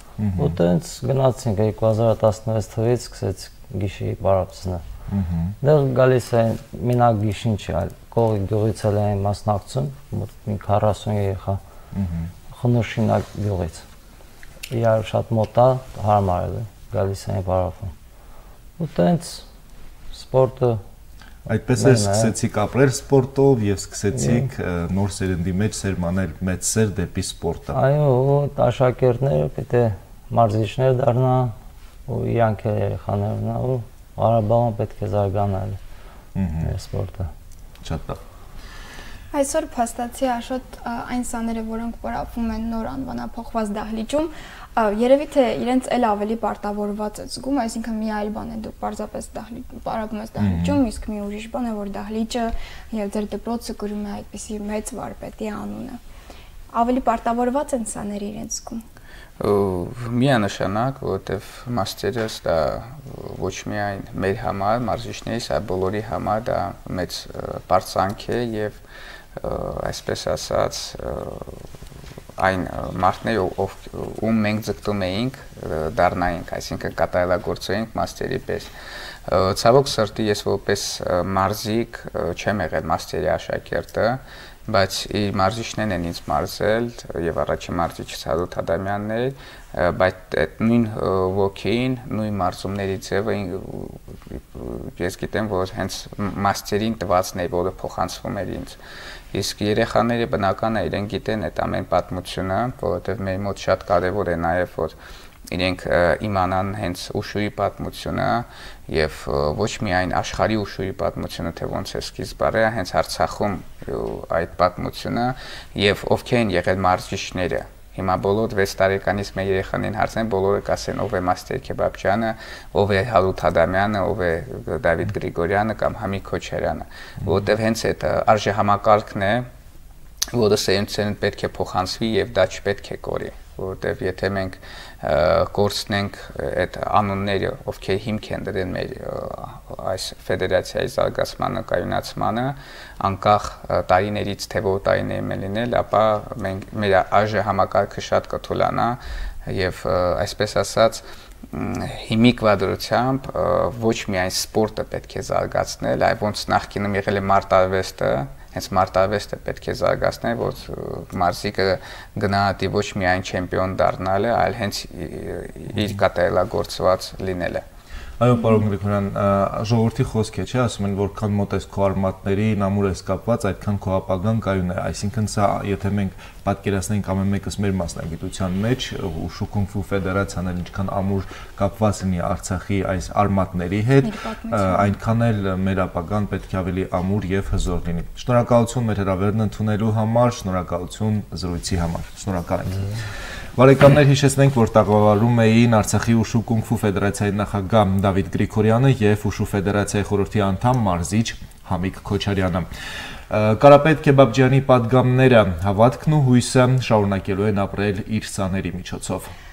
Ու տենց գնացինք 2016 թվականից սկսեց գիշի բարապսնը։ Դեռ գալիս է մենակ գիշին չի, այլ կողի գյուղից էլ այն մասնակցում, մոտ 40 երեխա։ Խնոշինակ գյուղից։ Իրար շատ մոտ է, հարմար է գալիս այն բարապում։ Ու տենց սպորտը Այդպես է սկսեցիք ապրել սպորտով եւ սկսեցիք նոր սերնդի մեջ սերմանել մեծ սեր դեպի սպորտը։ Այո, աշակերտները պետք է մարզիչներ դառնան ու իրանք երեխաներն ու Ղարաբաղը պետք է զարգանալ։ սպորտը։ Շատ լավ։ Այսօր փաստացի Աշոտ այն սաները, որոնք պարապվում են նոր անվանափոխված դահլիճում, երևի թե իրենց էլ ավելի պարտավորված է զգում, այսինքն մի այլ բան է դու պարզապես դահլիճ պարապում ես դահլիճում, իսկ մի ուրիշ բան է, որ դահլիճը եւ ձեր դպրոցը կրում է այդպիսի մեծ վարպետի անունը։ Ավելի պարտավորված են սաները իրենց զգում միանշանակ, որովհետև մաստերս դա ոչ միայն մեր համար, մարզիչներիս, այլ բոլորի համար դա մեծ բարձանք է եւ այսպես ասած այն մարդները ով ում մենք ձգտում էինք դառնայինք, այսինքն կատարելագործեինք մաստերի պես։ Ցավոք սրտի ես որպես մարզիկ չեմ եղել մաստերի աշակերտը, բայց իր մարզիչներն են ինձ մարզել եւ առաջին մարզիչը Սարոտ Ադամյանն էր, բայց այդ նույն ոգին, նույն մարզումների ձևը ես գիտեմ, որ հենց մաստերին տվածն է, որը փոխանցվում էր ինձ։ Իսկ երեխաները բնական է իրեն գիտեն այդ ամեն պատմությունը, որովհետև մեր մոտ շատ կարևոր է նաև որ իրենք իմանան հենց ուշուի պատմությունը եւ ոչ միայն աշխարհի ուշուի պատմությունը, թե ոնց է սկիզբարը, հենց Արցախում այդ պատմությունը եւ ովքեր են եղել մարզիչները Հիմա բոլոր 6 տարեկանից մեր երեխաներին հարցնեն, բոլորը կասեն ով է Մաստեր Քեբաբյանը, ով է Հարութ Ադամյանը, ով է Դավիթ Գրիգորյանը կամ Համիկ Քոչարյանը, որովհետև հենց այդ արժե համակարգն է, որը սերնդին պետք է փոխանցվի եւ դա չպետք է կորի որովհետև եթե մենք կորցնենք այդ անունները, ովքեր հիմք են դրել մեր այս ֆեդերացիայի զարգացմանը, կայունացմանը, անկախ տարիներից թե որ տարիներում լինել, ապա մենք մեր ԱԺ համակարգը շատ կթուլանա եւ այսպես ասած հիմիկ վադրությամբ ոչ միայն սպորտը պետք է զարգացնել, այլ ոնց նախկինում եղել է մարտարվեստը, հենց մարտավեստը պետք է զարգացնել, որ մարզիկը գնահատի ոչ միայն չեմպիոն դառնալը, այլ հենց իր կատարելագործված լինելը։ Այո, պարոն Գրիգորյան, ժողովրդի խոսք է, չէ՞, ասում են, որքան մոտ ես քո արմատներին, ամուր ես կապված, այդքան քո ապագան կայուն է։ Այսինքն սա, եթե մենք պատկերացնենք ամեն մեկս մեր մասնագիտության մեջ, Ուշու Կունգ-ֆու ֆեդերացիան էլ ինչքան ամուր կապված լինի Արցախի այս արմատների հետ, այնքան էլ մեր ապագան պետք է ավելի ամուր եւ հզոր լինի։ Շնորհակալություն մեր հրավերն ընդունելու համար, շնորհակալություն զրույցի համար։ Շնորհակալ ենք։ Բարեկամներ հիշեցնենք, որ տաղավարում էին Արցախի ուշու կունգֆու ֆեդերացիայի նախագահ Դավիթ Գրիգորյանը եւ ուշու ֆեդերացիայի խորհրդի անդամ մարզիչ Համիկ Քոչարյանը։ Կարապետ Քեբաբջյանի падգամները հավատքն ու հույսը շարունակելու են ապրել իր ցաների միջոցով։